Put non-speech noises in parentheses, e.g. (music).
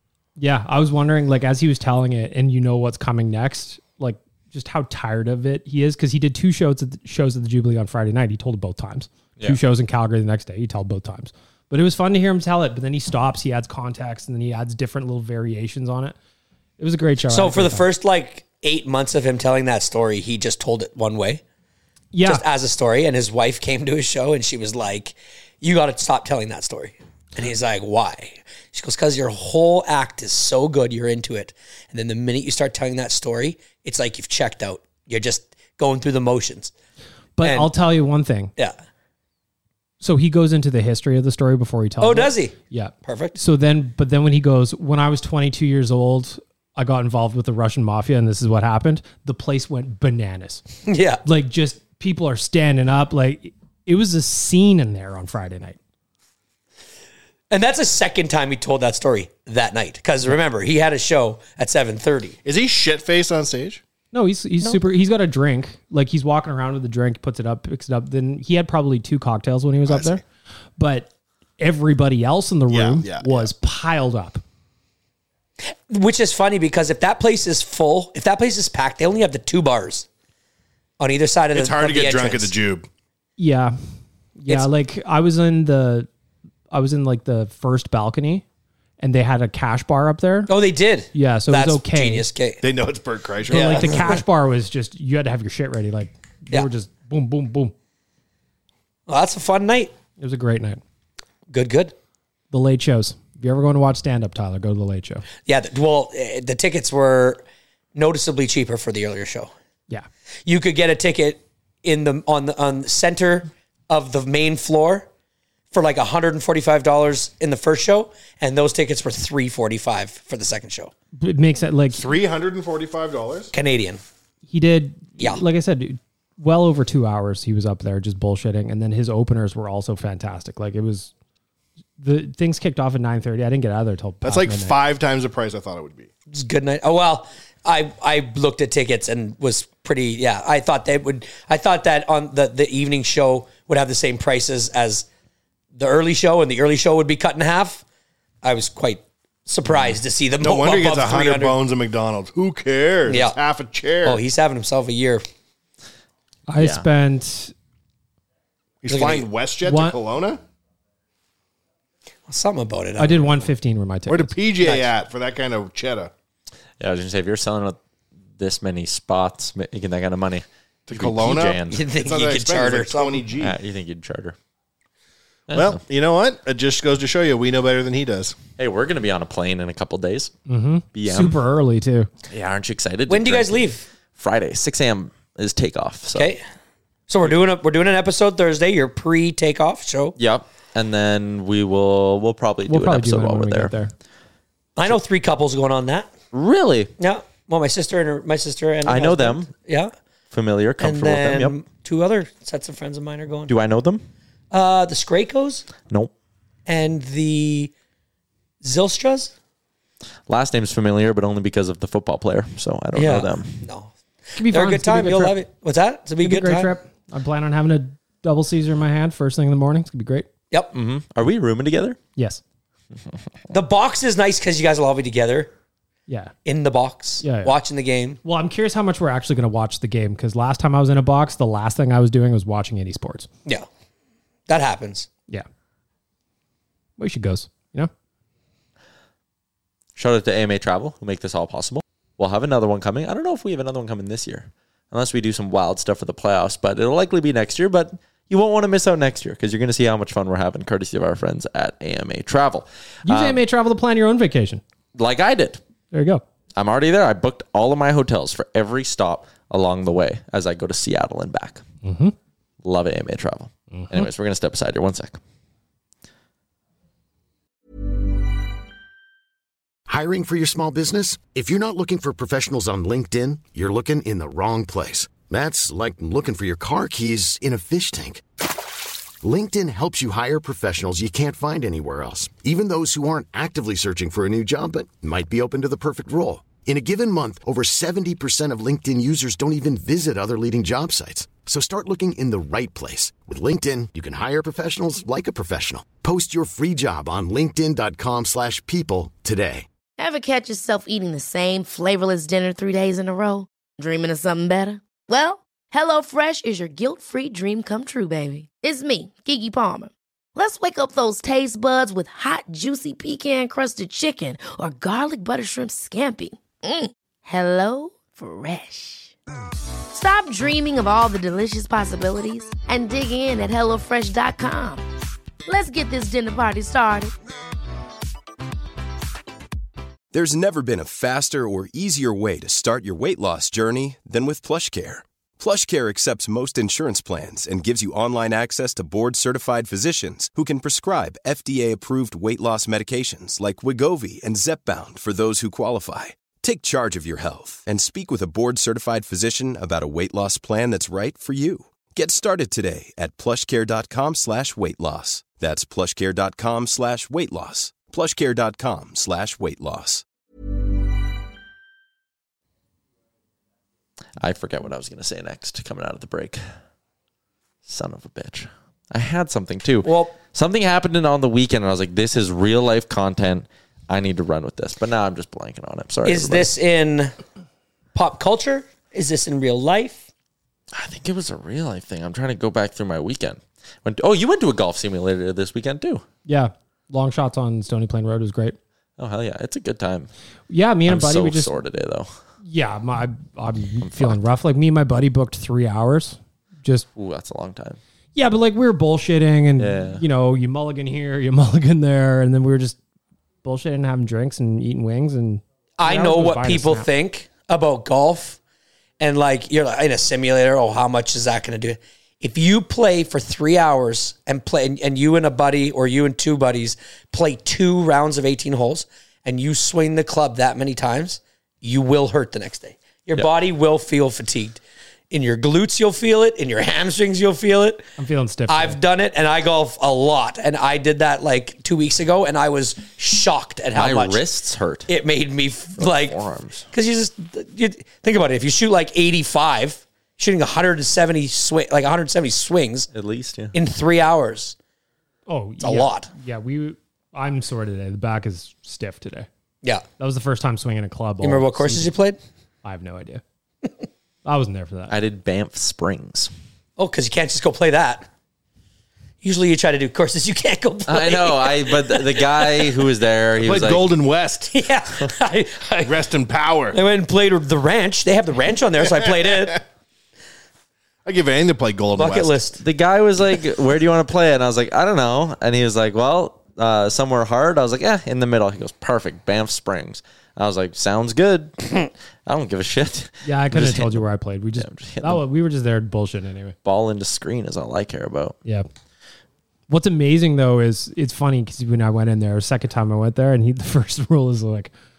Yeah. I was wondering, like, as he was telling it, and you know what's coming next, like, just how tired of it he is because he did two shows at the, shows at the Jubilee on Friday night. He told it both times. Two shows in Calgary the next day. He told both times. But it was fun to hear him tell it. But then he stops, he adds context, and then he adds different little variations on it. It was a great show. I had So a for great the time. first like eight months of him telling that story, he just told it one way, yeah, just as a story. And his wife came to his show and she was like, "You got to stop telling that story." And he's like, "Why?" She goes, "Cause your whole act is so good, you're into it. And then the minute you start telling that story, it's like you've checked out. You're just going through the motions." but and- I'll tell you one thing. Yeah. So he goes into the history of the story Mm-hmm. before he tells. Oh, it. does he? (laughs) Yeah. Perfect. So then, but then when he goes, when I was 22 years old, I got involved with the Russian mafia and this is what happened, the place went bananas. Yeah. Like just people are standing up. Like it was a scene in there on Friday night. And that's the second time he told that story that night. Because remember, he had a show at seven thirty. Is he shit faced on stage? No, he's he's No. super. He's got a drink. Like he's walking around with a drink, puts it up, picks it up. Then he had probably two cocktails when he was up there, but everybody else in the room yeah, was piled up. Which is funny because if that place is full, if that place is packed, they only have the two bars on either side of the. It's hard of to the get drunk at entrance. the Jube. Yeah, yeah. It's- like I was in the, I was in like the first balcony, and they had a cash bar up there. Oh, they did. Yeah, so it was that's okay. Genius K. They know it's Bert Kreischer. But Yeah. like the cash bar was just you had to have your shit ready. Like you Yeah. were just boom, boom, boom. Well, that's a fun night. It was a great night. Good, good. The late shows. If you're ever going to watch stand up, Tyler, go to the late show. Yeah. The, well, eh, the tickets were noticeably cheaper for the earlier show. Yeah, You could get a ticket in the on the on the center of the main floor for like hundred and forty five dollars in the first show, and those tickets were three forty five for the second show, it makes that like Three hundred and forty-five dollars. Canadian. he did Yeah. like i said dude, well over two hours he was up there just bullshitting and then his openers were also fantastic like it was the things kicked off at 9.30 i didn't get out of there till That's past like midnight. five times the price I thought it would be. It's good night. Oh well, I I looked at tickets and was pretty. Yeah, I thought they would. I thought that on the the evening show would have the same prices as the early show, and the early show would be cut in half. I was quite surprised to see them. No wonder he gets Oh, above hundred 300. bones at McDonald's. Who cares? Yeah. It's half a chair. Oh, he's having himself a year. i spent he's Look at flying me. WestJet What? to Kelowna. Something about it. i did 115 with my Where tickets the PJ at for that kind of cheddar? Yeah, I was gonna say if you're selling out this many spots, ma- making that kind of money, To you'd be Kelowna. (laughs) PJing. You think It's not you that could expensive. charter It's like something? Tony G. Yeah, you think you'd charter? I don't know. Well, you know what? It just goes to show you we know better than he does. hey, we're gonna be on a plane in a couple days. BM. super early too Yeah, aren't you excited? Mm-hmm. When do you guys Drink. leave? Friday, six a.m. is takeoff. So. Okay. So we're doing a we're doing an episode Thursday. Your pre takeoff show. Yep. And then we will we'll probably do we'll an probably do episode it while when we're we there. get there I know three couples going on that. Really? Yeah. Well, my sister and her, my sister and her I know husband. them. Yeah. Familiar, And comfortable then with them. Yep. two other sets of friends of mine are going. Do I know them? Uh, the Skrakos Nope. and the Zilstras. Last name's familiar, but only because of the football player. So I don't know them. No. Could be They're a fun. good It's gonna time. be You'll trip. love it. What's that? It's a It'll be be a good great time. trip i plan on having a double caesar in my hand first thing in the morning it's gonna be great Yep. Are we rooming together? yes The box is nice because you guys will all be together yeah in the box, Yeah, yeah. watching the game. well i'm curious how much we're actually gonna watch the game because last time i was in a box the last thing i was doing was watching any sports Yeah. That happens. Yeah. Way she goes, you know? Shout out to AMA Travel who make this all possible. We'll have another one coming. I don't know if we have another one coming this year, unless we do some wild stuff for the playoffs. But it'll likely be next year. But you won't want to miss out next year because you're going to see how much fun we're having, courtesy of our friends at AMA Travel, Uh, Use AMA travel to plan your own vacation. like I did. There you go. I'm already there. I booked all of my hotels for every stop along the way as I go to Seattle and back. Mm-hmm. Love AMA travel. Mm-hmm. Anyways, we're going to step aside here. One sec. Hiring for your small business? If you're not looking for professionals on LinkedIn, you're looking in the wrong place. That's like looking for your car keys in a fish tank. LinkedIn helps you hire professionals you can't find anywhere else, even those who aren't actively searching for a new job but might be open to the perfect role. In a given month, over 70% of LinkedIn users don't even visit other leading job sites. So start looking in the right place. With LinkedIn, you can hire professionals like a professional. Post your free job on linkedin.com/people slash people today. Ever catch yourself eating the same flavorless dinner three days in a row? Dreaming of something better? Well, HelloFresh is your guilt free dream come true, baby. It's me, Gigi Palmer. Let's wake up those taste buds with hot, juicy pecan crusted chicken or garlic butter shrimp scampi. Mm. Hello Fresh. Stop dreaming of all the delicious possibilities and dig in at HelloFresh.com. Let's get this dinner party started. There's never been a faster or easier way to start your weight loss journey than with PlushCare. PlushCare accepts most insurance plans and gives you online access to board-certified physicians who can prescribe FDA-approved weight loss medications like Wigovi and Zepbound for those who qualify. Take charge of your health and speak with a board-certified physician about a weight loss plan that's right for you. Get started today at plushcare.com slash weight loss. That's plushcare.com slash weight loss. Plushcare.com slash weight loss. I forget what I was going to say next coming out of the break. Son of a bitch. I had something too. Well, something happened in- on the weekend, and I was like, this is real life content. I need to run with this. But now I'm just blanking on it. Sorry. Is this in pop culture? Is this in real life? I think it was a real life thing. I'm trying to go back through my weekend. Went oh, you went to a golf simulator this weekend too. Yeah. Long shots on Stony Plain Road was great. Oh, hell yeah. It's a good time. Yeah, me and a I'm buddy, so we just- sore today, though. Yeah, my I'm, feeling rough. Like me and my buddy booked three hours. Just Ooh, that's a long time. yeah, but like we were bullshitting and Yeah. you know you mulligan here, you (laughs) mulligan there, and then we were just bullshitting, and having drinks and eating wings. And I three know hours goes by what in a people snap. think about golf, and like you're like in a simulator. Oh, how much is that going to do? If you play for three hours and play, and, and you and a buddy or you and two buddies play two rounds of eighteen holes, and you swing the club that many times, you will hurt the next day. Your Yeah. body will feel fatigued. In your glutes, you'll feel it. In your hamstrings, you'll feel it. I'm feeling stiff. I've done it, and I golf a lot, and I did that like two weeks ago, and I was shocked at how my much wrists hurt. it made me f- like because you just you, think about it. If you shoot like 85, shooting 170 swing, like 170 swings at least, yeah, in three hours. Oh, It's a lot. Yeah, we. I'm sore today. The back is stiff today. Yeah. that was the first time swinging a club. You remember Oh, what courses you played? I have no idea. (laughs) I wasn't there for that. I did Banff Springs. Oh, because you can't just go play that. Usually, you try to do courses you can't go play. I know. I but the, the guy who was there, he Played was like, Golden West. (laughs) yeah, I, I, rest in power. I went and played the ranch. They have the ranch on there, so I played (laughs) it. I give anything to play Golden Bucket West. list. The guy was like, "Where do you want to play?" it?" And I was like, "I don't know." And he was like, "Well, uh, somewhere hard." I was like, "Yeah, in the middle." He goes, "Perfect, Banff Springs." I was like, (laughs) "Sounds good." I don't give a shit. Yeah, I I'm couldn't just have told you where I played. We just, that was, we were just there bullshit anyway. Ball into screen is all I care about. Yeah. What's amazing though is it's funny because when I went in there, second time I went there, and he (laughs) the first rule is like,